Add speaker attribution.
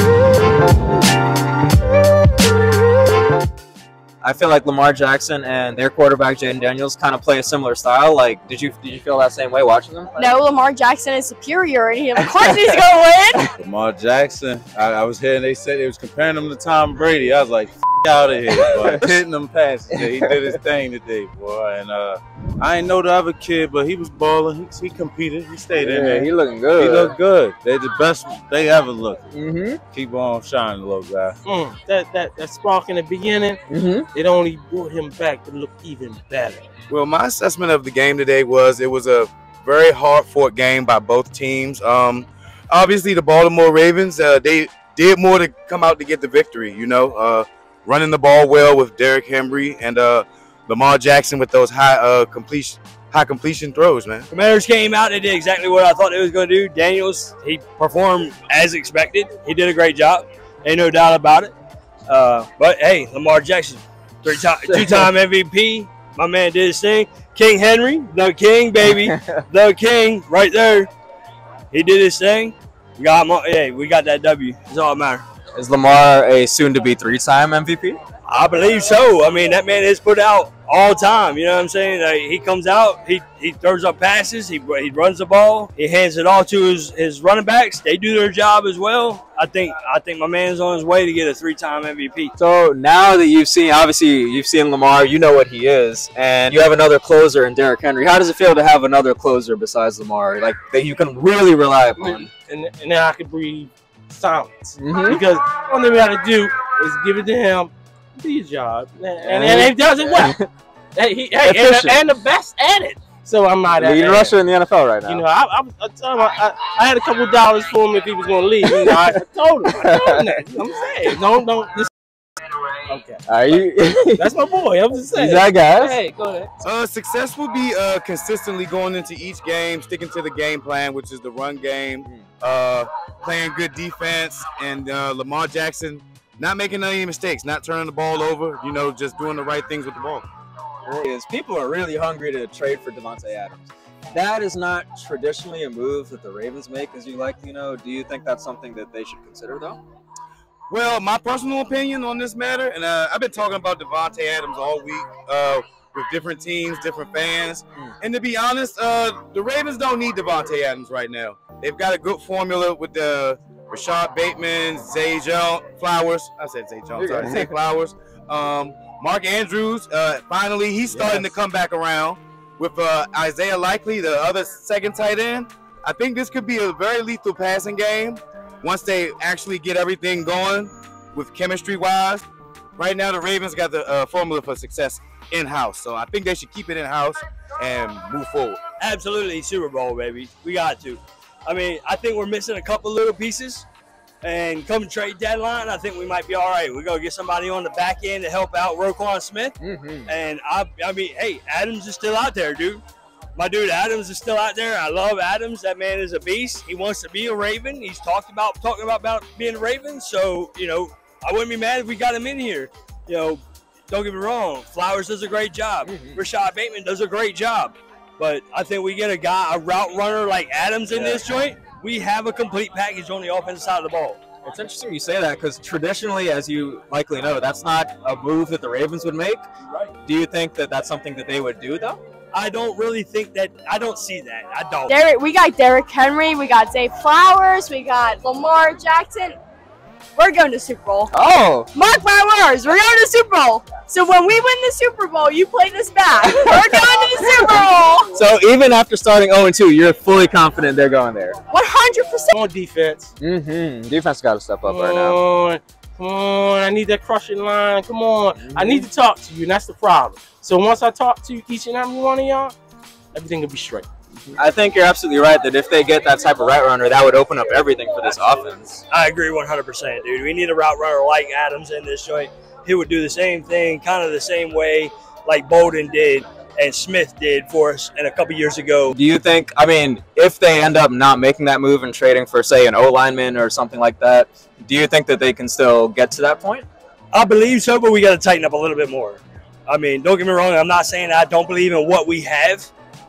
Speaker 1: I feel like Lamar Jackson and their quarterback Jayden Daniels kind of play a similar style. Like, did you did you feel that same way watching them?
Speaker 2: No, Lamar Jackson is superior, and he, of course he's gonna win.
Speaker 3: Lamar Jackson. I, I was hearing they said they was comparing him to Tom Brady. I was like, F- out of here, but hitting them passes. He did his thing today, boy. And uh, I ain't know the other kid, but he was balling. He, he competed. He stayed in there.
Speaker 1: he looking good.
Speaker 3: He looked good. They the best they ever looked.
Speaker 1: Mm-hmm.
Speaker 3: Keep on shining, little guy.
Speaker 4: Mm, that, that that spark in the beginning,
Speaker 1: Mm-hmm.
Speaker 4: it only brought him back to look even better.
Speaker 5: Well, my assessment of the game today was it was a very hard fought game by both teams. Um, obviously, the Baltimore Ravens uh, they did more to come out to get the victory. You know, uh, running the ball well with Derrick Henry and uh, Lamar Jackson with those high uh, completion high completion throws, man.
Speaker 6: Commanders came out. They did exactly what I thought they was going to do. Daniels, he performed as expected. He did a great job. Ain't no doubt about it. Uh, but hey, Lamar Jackson, three time, two time MVP. My man did his thing. King Henry, the king, baby, the king, right there. He did his thing. We got, hey, we got that W. It's all that matter.
Speaker 1: Is Lamar a soon-to-be three-time MVP?
Speaker 6: I believe so. I mean, that man is put out all time. You know what I'm saying? Like, he comes out, he, he throws up passes, he, he runs the ball, he hands it all to his, his running backs. They do their job as well. I think I think my man's on his way to get a three time MVP.
Speaker 1: So now that you've seen, obviously you've seen Lamar, you know what he is, and you have another closer in Derrick Henry. How does it feel to have another closer besides Lamar, like that you can really rely upon?
Speaker 4: And, and now I can breathe silence.
Speaker 1: Mhm.
Speaker 4: Because all they got to do is give it to him, do your job. And, and, and he does it well. hey, he, hey, and, and the best at it. So I'm not
Speaker 1: Leading
Speaker 4: at-
Speaker 1: rusher in the NFL right now.
Speaker 4: You know, I, I, I, told him I, I had a couple dollars for him if he was going to leave. You know, I, told him. I told him that. You know what I'm saying? Don't, don't. Just, okay.
Speaker 1: Are you?
Speaker 4: That's my boy. I'm just saying.
Speaker 1: He's that guy.
Speaker 4: Hey, go ahead.
Speaker 5: Uh, success will be uh, consistently going into each game, sticking to the game plan, which is the run game, uh, playing good defense, and uh, Lamar Jackson not making any mistakes, not turning the ball over, you know, just doing the right things with the ball.
Speaker 1: is people are really hungry to trade for Davante Adams. That is not traditionally a move that the Ravens make, as you likely know. Do you think that's something that they should consider, though?
Speaker 5: Well, my personal opinion on this matter, and uh, I've been talking about Davante Adams all week uh, with different teams, different fans.
Speaker 1: Mm.
Speaker 5: And to be honest, uh, the Ravens don't need Davante Adams right now. They've got a good formula with the Rashod Bateman, Zay Jones, Flowers. I said Zay Jones, sorry, Zay Flowers. Um, Mark Andrews, uh, finally, he's starting
Speaker 1: Yes.
Speaker 5: to come back around with uh, Isaiah Likely, the other second tight end. I think this could be a very lethal passing game once they actually get everything going with chemistry wise. Right now, the Ravens got the uh, formula for success in house, so I think they should keep it in house and move forward.
Speaker 6: Absolutely, Super Bowl, baby. We got to. I mean, I think we're missing a couple little pieces. And come trade deadline, I think we might be all right. We're gonna get somebody on the back end to help out Roquan Smith.
Speaker 1: Mm-hmm.
Speaker 6: And I, I mean, hey, Adams is still out there, dude. My dude Adams is still out there. I love Adams. That man is a beast. He wants to be a Raven. He's talked about talking about, about being a Raven. So you know, I wouldn't be mad if we got him in here. You know, don't get me wrong. Flowers does a great job.
Speaker 1: Mhm.
Speaker 6: Rashod Bateman does a great job. But I think we get a guy, a route runner like Adams in
Speaker 1: Yeah.
Speaker 6: this joint. We have a complete package on the offensive side of the ball.
Speaker 1: It's interesting you say that because traditionally, as you likely know, that's not a move that the Ravens would make.
Speaker 6: Right.
Speaker 1: Do you think that that's something that they would do, though?
Speaker 6: I don't really think that. I don't see that. I don't.
Speaker 2: Derrick, we got Derrick Henry, we got Zay Flowers, we got Lamar Jackson. We're going to Super Bowl.
Speaker 1: Oh,
Speaker 2: Mark my words, we're going to Super Bowl. So when we win the Super Bowl, you play this back. We're going to the Super Bowl.
Speaker 1: so even after starting 0 2, you're fully confident they're going there.
Speaker 2: 100%.
Speaker 4: on defense.
Speaker 1: Mm-hmm. Defense got to step up
Speaker 4: Come
Speaker 1: right now.
Speaker 4: on. Come on. I need that crushing line. Come on. I need to talk to you, and that's the problem. So once I talk to each and every one of y'all, everything will be straight.
Speaker 1: I think you're absolutely right that if they get that type of route runner, that would open up everything for this offense.
Speaker 6: I agree 100%, dude. We need a route runner like Adams in this joint. He would do the same thing, kind of the same way like Boldin did and Smith did for us and a couple years ago.
Speaker 1: Do you think, I mean, if they end up not making that move and trading for, say, an O lineman or something like that, do you think that they can still get to that point?
Speaker 6: I believe so, but we got to tighten up a little bit more. I mean, don't get me wrong. I'm not saying I don't believe in what we have